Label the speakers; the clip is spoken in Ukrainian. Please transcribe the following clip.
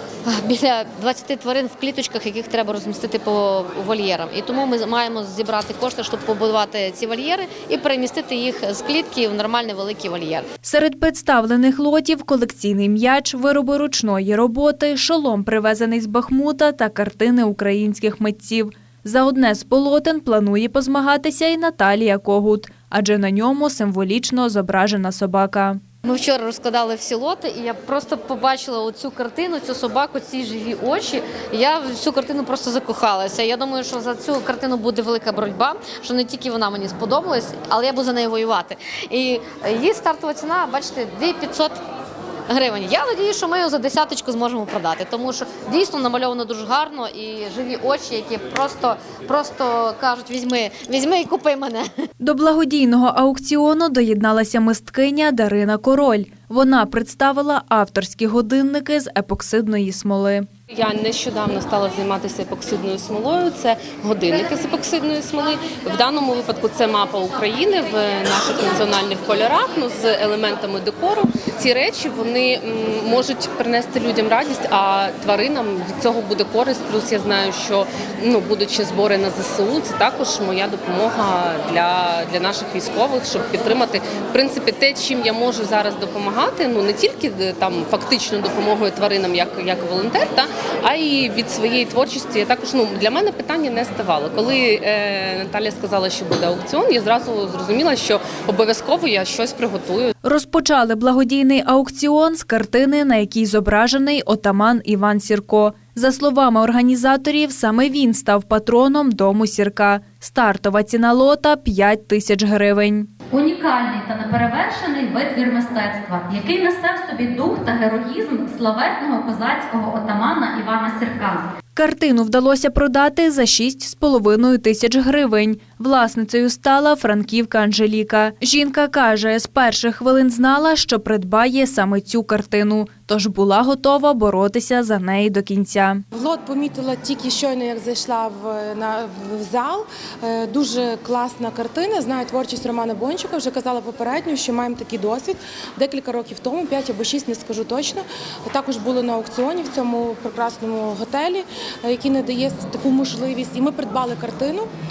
Speaker 1: Біля 20 тварин в кліточках, яких треба розмістити по вольєрам. І тому ми маємо зібрати кошти, щоб побудувати ці вольєри і перемістити їх з клітки в нормальний великий вольєр.
Speaker 2: Серед представлених лотів колекційний м'яч, вироби ручної роботи, шолом, привезений з Бахмута та картини українських митців. За одне з полотен планує позмагатися і Наталія Когут, адже на ньому символічно зображена собака.
Speaker 1: Ми вчора розкладали всі лоти, і я просто побачила оцю картину, цю собаку, ці живі очі. Я в цю картину просто закохалася. Я думаю, що за цю картину буде велика боротьба, що не тільки вона мені сподобалась, але я буду за нею воювати. І її стартова ціна, бачите, 2500 гривень. Я надію, що ми його за десяточку зможемо продати, тому що дійсно намальовано дуже гарно і живі очі, які просто, просто кажуть: візьми, візьми і купи мене.
Speaker 2: До благодійного аукціону доєдналася мисткиня Дарина Король. Вона представила авторські годинники з епоксидної смоли.
Speaker 3: Я нещодавно стала займатися епоксидною смолою. Це годинники з епоксидної смоли. В даному випадку це мапа України в наших національних кольорах, ну з елементами декору. Ці речі вони можуть принести людям радість, а тваринам від цього буде користь. Плюс я знаю, що ну будучи збори на ЗСУ, це також моя допомога для, для наших військових, щоб підтримати в принципі те, чим я можу зараз допомагати. Ну не тільки е, там фактично допомогою тваринам, як, як волонтер, та а й від своєї творчості. Також ну для мене питання не ставало. Коли е, Наталя сказала, що буде аукціон, я зразу зрозуміла, що обов'язково я щось приготую.
Speaker 2: Розпочали благодійний аукціон з картини, на якій зображений отаман Іван Сірко. За словами організаторів, саме він став патроном дому Сірка. Стартова ціна лота 5 тисяч гривень.
Speaker 4: Унікальний та неперевершений витвір мистецтва, який несе в собі дух та героїзм славетного козацького отамана Івана Сірка.
Speaker 2: Картину вдалося продати за 6,5 тисяч гривень. Власницею стала франківка Анжеліка. Жінка каже, з перших хвилин знала, що придбає саме цю картину, тож була готова боротися за неї до кінця.
Speaker 5: Лот помітила тільки щойно, як зайшла в, на, в зал. Е, Дуже класна картина. Знаю творчість Романа Бончука. Вже казала попередньо, що маємо такий досвід. Декілька років тому, 5 або 6, не скажу точно. Також були на аукціоні в цьому прекрасному готелі, е, який надає таку можливість. І ми придбали картину.